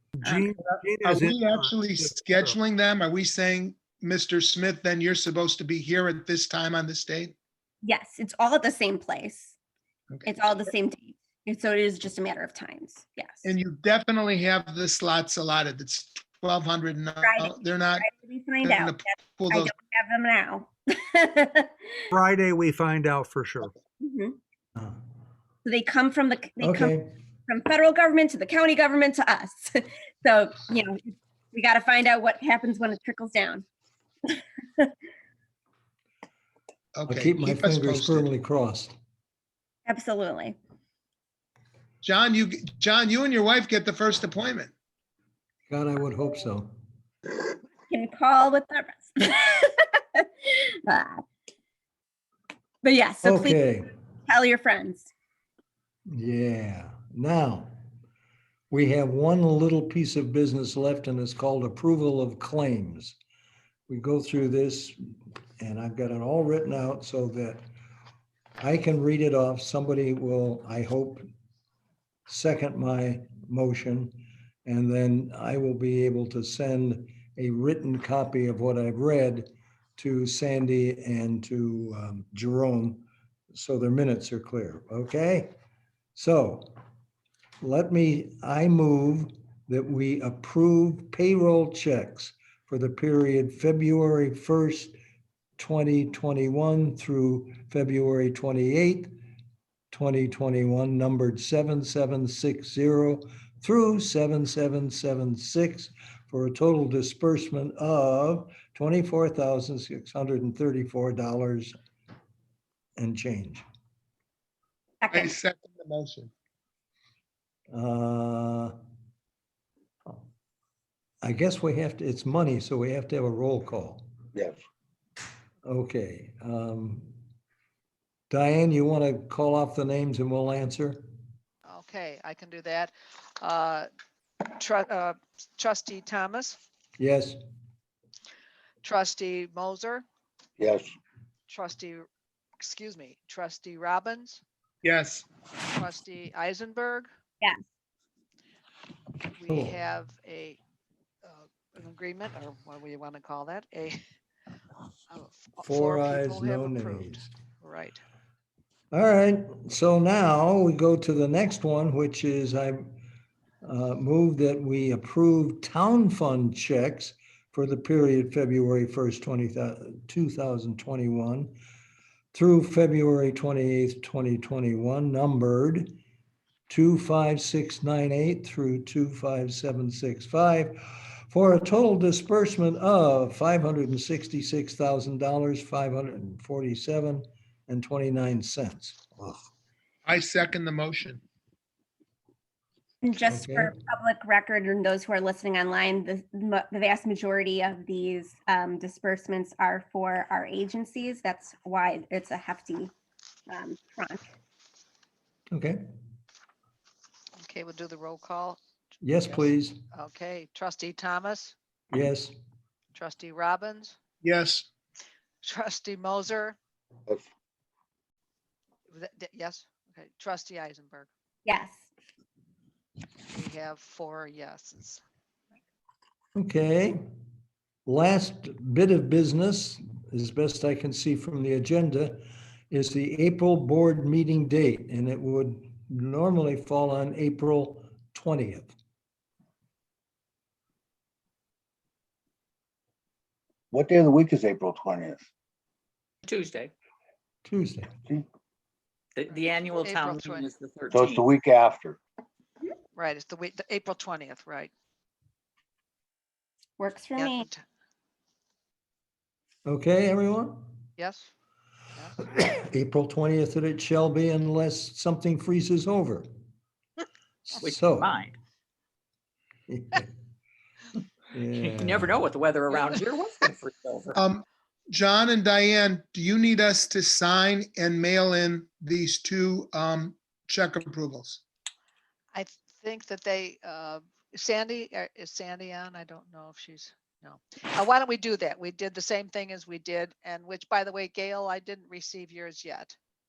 Gene, Gene Are is in we on actually this, too. scheduling them? Are we saying, Mr. Smith, then you're supposed to be here at this time on this date? Yes, it's all at the same place. Okay. It's all the same date. And so it is just a matter of times. Yes. And you definitely have the slots allotted. It's twelve hundred and Right. they're not We find they're out. gonna that pull I those. don't have them now. Friday, we find out for sure. Mhm. Uh, So They come from the, c- they come Okay, from federal government to the county government to us. So, you know, we got to find out what happens when it trickles down. I'll Okay, keep my keep us fingers posted. firmly crossed. Absolutely. John, you, John, you and your wife get the first appointment. God, I would hope so. can call with the rest. Ah. But yeah, so please Okay, tell your friends. yeah. Now, we have one little piece of business left and it's called approval of claims. We go through this and I've got it all written out so that I can read it off. Somebody will, I hope, second my motion. And then I will be able to send a written copy of what I've read to Sandy and to um, Jerome, so their minutes are clear, okay? So let me, I move that we approve payroll checks for the period February 1st, 2021 through February 28th, 2021, numbered 7760 through 7776 for a total disbursement of twenty-four thousand six hundred and thirty-four dollars and change. I Second, second the motion. Uh, I guess we have to, it's money, so we have to have a roll call. Yes. Okay. um, Diane, you want to call off the names and we'll answer? Okay, I can do that. Uh, tru- uh, Trustee Thomas, Yes? trustee Moser, Yes, trustee, excuse me, trustee Robbins, Yes, trustee Eisenberg. Yes. We Cool. have a, uh, an agreement, or what do you want to call that? A. a f- Four eyes, people have no approved. nays. Right. All right, so now we go to the next one, which is I uh, move that we approve town fund checks for the period February 1st, 20 2021 through February 28th, 2021, numbered 25698 through 25765, for a total disbursement of $566,547 and 29 cents. I second the motion. and just for public record and those who are listening online, the, mo- the vast majority of these um, disbursements are for our agencies. That's why it's a hefty um, tranche. Okay, Okay, we'll do the roll call. yes, Yes. please. Okay, trustee Thomas, Yes, trustee Robbins, Yes, trustee Moser. yes, Was that- that- Yes, okay, trustee Eisenberg. Yes. We have four yeses. okay. Last bit of business, as best I can see from the agenda, is the April board meeting date, and it would normally fall on April 20th. what day of the week is April twentieth? Tuesday. Tuesday. The, the annual April town meeting 20. is the So it's the 13th. week after. Right, it's the week, the April twentieth, right? Works for yeah, me. t- Okay, everyone? Yes, April 20th that it shall be unless something freezes over. Which is So. fine. You never know what the weather around here was gonna freeze over. um, John and Diane, do you need us to sign and mail in these two, um, check approvals? I think that they, uh, Sandy, uh, is Sandy on? I don't know if she's, no. Uh, Why don't we do that? We did the same thing as we did, and which, by the way, Gail, I didn't receive yours yet.